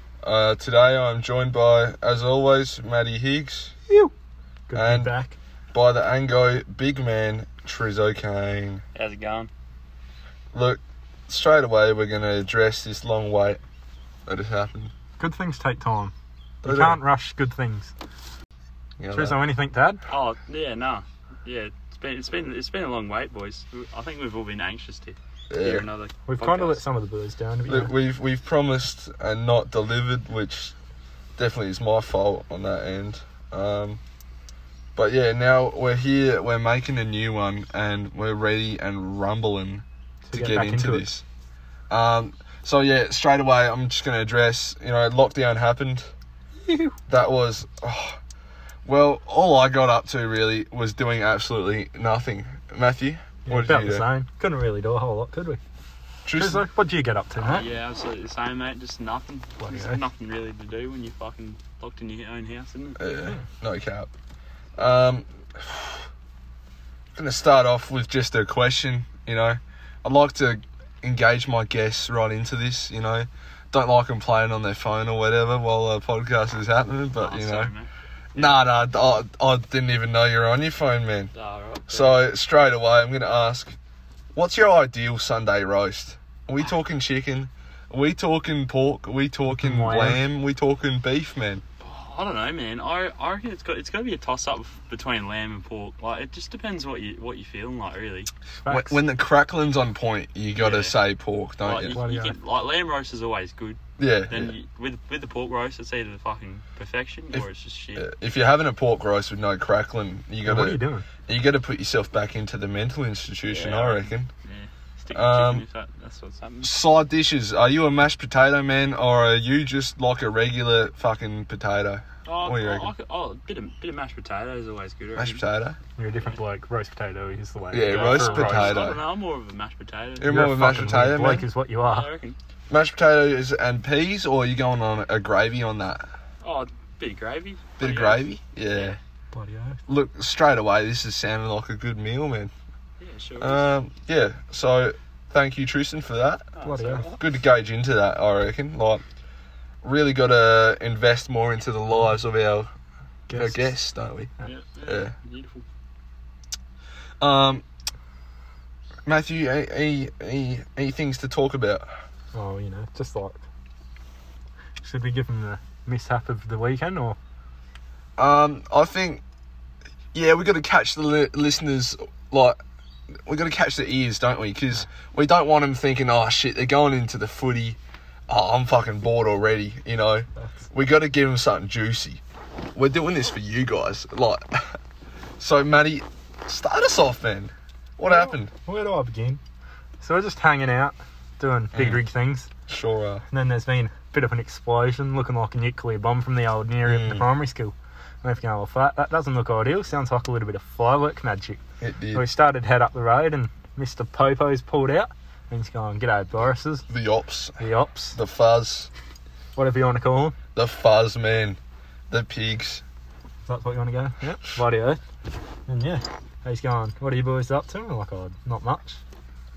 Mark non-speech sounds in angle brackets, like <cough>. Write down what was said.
Uh, today I'm joined by, as always, Maddie Higgs, Good And- to be back. by the Ango big man, Trizzo Kane. How's it going? Look, straight away we're going to address this long wait that has happened. Good things take time. You They do. can't rush good things. You know Trizzo, that. anything to add? Oh yeah, no, yeah. It's been it's been it's been a long wait, boys. I think we've all been anxious to hear Yeah. another. We've kind of let podcast. some of the birds down. But Look, yeah. we've, we've promised and not delivered, which definitely is my fault on that end. Um, but yeah, now we're here, we're making a new one, and we're ready and rumbling. to get, into, it. <laughs> this. Um, so yeah, straight away, I'm just going to address. You know, lockdown happened. That was, oh, well, all I got up to really was doing absolutely nothing. Matthew, Yeah, what did about you the do? same. Couldn't really do a whole lot, could we? Just- Trizzo, what do you get up to, mate? Yeah, absolutely the same, mate. Just nothing. Bloody There's oath. nothing really to do when you're fucking locked in your own house, isn't it? yeah, no cap. Um, <sighs> going to start off with just a question. You know, I'd like to engage my guests right into this. You know, don't like them playing on their phone or whatever while a podcast is happening, but Oh, you know. sorry, mate. Nah, nah, d- I, I didn't even know you were on your phone, man. Oh, all right. So, straight away, I'm going to ask what's your ideal Sunday roast? Are we talking chicken? Are we talking pork? Are we talking Wham. lamb? Are we talking beef, man? I don't know, man. I, I reckon it's got it's got to be a toss up between lamb and pork. Like it just depends what you what you're feeling like, really. When, Facts. when the cracklin's on point, you got to Yeah. say pork, don't Like, you? you, you Bloody can, like lamb roast is always good. yeah. Then yeah. you, with with the pork roast, it's either fucking perfection If- or it's just shit. Yeah. If you're having a pork roast with no crackling, you Yeah, got what are you to doing? you got to put yourself back into the mental institution, Yeah. I reckon. Stick to Um, chicken if that, that's what's happening. Side dishes. Are you a mashed potato man, or are you just like a regular fucking potato? Oh, What do you oh, reckon? I could- oh, bit of bit of mashed potato is always good. I Mashed reckon. potato. You're a different bloke. Roast potato is the way. Yeah, to go roast for a potato. I don't know. I'm more of a mashed potato. You're You're more a of a mashed fucking potato, weird bloke man. is what you I are. reckon. Mashed potatoes and peas, or are you going on a gravy on that? Oh, bit of gravy. Bit I of guess. gravy? Yeah. Bloody oath. Look, straight away, this is sounding like a good meal, man. Yeah, sure. Um, yeah, so thank you, Tristan, for that. Oh, bloody sorry. hell. Good to gauge into that, I reckon. Like, really got to invest more into the lives of our guests, our Guests. guests don't we? Yeah, Yeah. yeah, beautiful. Um, Matthew, any, any, any, any things to talk about? Oh, you know, just like. Should we give him the mishap of the weekend or Um, I think, yeah, we got to catch the li- listeners like we got to catch the ears, don't we? Because we don't want them thinking, "Oh shit, they're going into the footy." Oh, I'm fucking bored already. You know, That's- we got to give them something juicy. We're doing this for you guys, like. <laughs> so, Matty, start us off, man. What happened? Where do I begin? So we're just hanging out, doing big Mm. rig things, Sure. Uh, and then there's been a bit of an explosion, looking like a nuclear bomb from the old near of the Mm. primary school. And we've gone, well, that, that doesn't look ideal. Sounds like a little bit of firework magic. it did. We started head up the road, and Mr. Popo's pulled out, and he's going, "G'day, Boris's, The ops, the ops, the fuzz, whatever you want to call them." the fuzz man, the pigs. That's what you want to go. Yep. Bloody oath. And yeah, he's going, "What are you boys up to?" And we're like, "Oh, not much.